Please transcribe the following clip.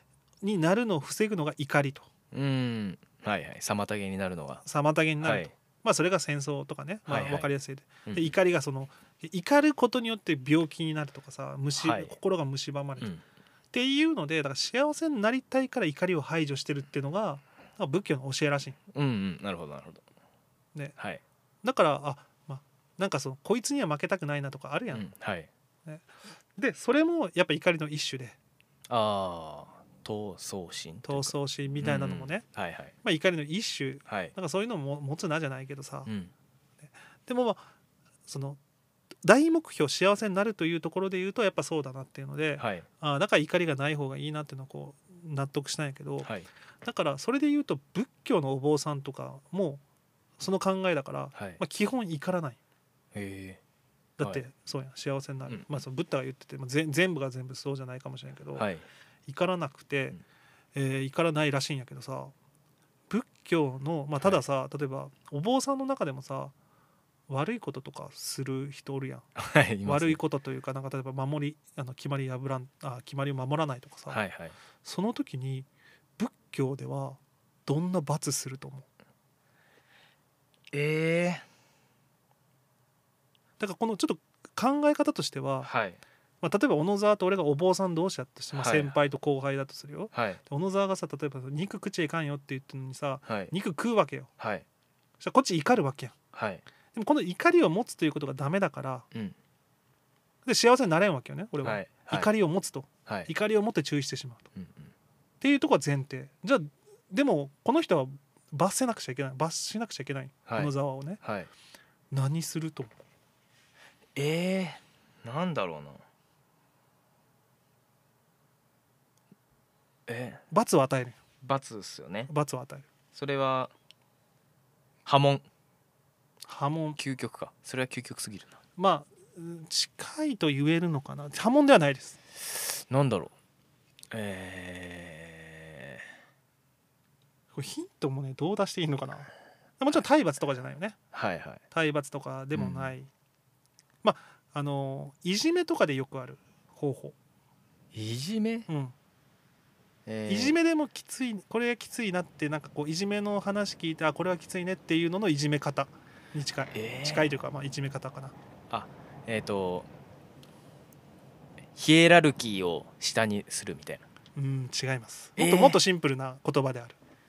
になるのを防ぐのが怒りとうんはいはい妨げになるのは妨げになはると、いまあそれが戦争とかね、まあ、はいはい分かりやすいで,、うんで怒りがその怒ることによって病気になるとかさ虫、はい心が蝕まれうるっんていうのでだから幸せになりたいから怒りを排除してるっていうのがなんか仏教の教えらしいうんうんなるほどなるほどねはいだからあまあなんかそのこいつには負けたくないなとかあるうやん、んはいでそれもやっぱ怒りの一種でああ闘争心とい闘うか争心みたいなのもね、うんはいはいまあ、怒りの一種はいなんかそういうのも持つなじゃないけどさ、うんでもまあその大目標幸せになるというところで言うとやっぱそうだなっていうので、はいああだから怒りがない方がいいなっていうのはこう納得したんやけど、はいだからそれで言うと仏教のお坊さんとかもその考えだから、はいまあ、基本怒らないへだって、はそうやん幸せになる、うんまあそのブッダが言ってて、まあ、ぜ全部が全部そうじゃないかもしれんけえど、はい 怒らなくて、うんえー怒らないらしいんやけどさ仏教の、まあ、たださ、例えばお坊さんの中でもさ悪いこととかする人おるやんはいます悪ねいことというかなんか例えば守りあの決まり破らんあ決まりを守らないとかさ、はいはいその時に仏教ではどんな罰すると思うええだからこのちょっと考え方としては、はいまあ、例えば小野沢と俺がお坊さん同士だとして、まあ、はい先輩と後輩だとするよ、はいで小野沢がさ例えば肉食っちゃいかんよって言ってるのにさはい肉食うわけよはいそしたらこっち怒るわけやんはいでもこの怒りを持つということがダメだからうんで幸せになれんわけよね俺は、はいはい怒りを持つとはい怒りを持って注意してしまうとうんっていうとこは前提じゃあでもこの人は罰せなくちゃいけない罰しなくちゃいけない、はいこのざわをねはい何すると思うえー、なんだろうなえ罰を与える罰っすよね罰を与えるそれは波紋波紋究極かそれは究極すぎるなまあうん近いと言えるのかな波紋ではないですなんだろうえこれヒントもねどう出していいのかなもちろん体罰とかじゃないよねー、はいはい体罰とかでもない、まああのいじめとかでよくある方法、いじめ、うんえーいじめでもきついこれきついなってなんかこういじめの話聞いてあこれはきついねっていうののいじめ方に近い、えー近いというかまあいじめ方かなえっ、とヒエラルキーを下にするみたいなうん違いますえーもっともっとシンプルな言葉である、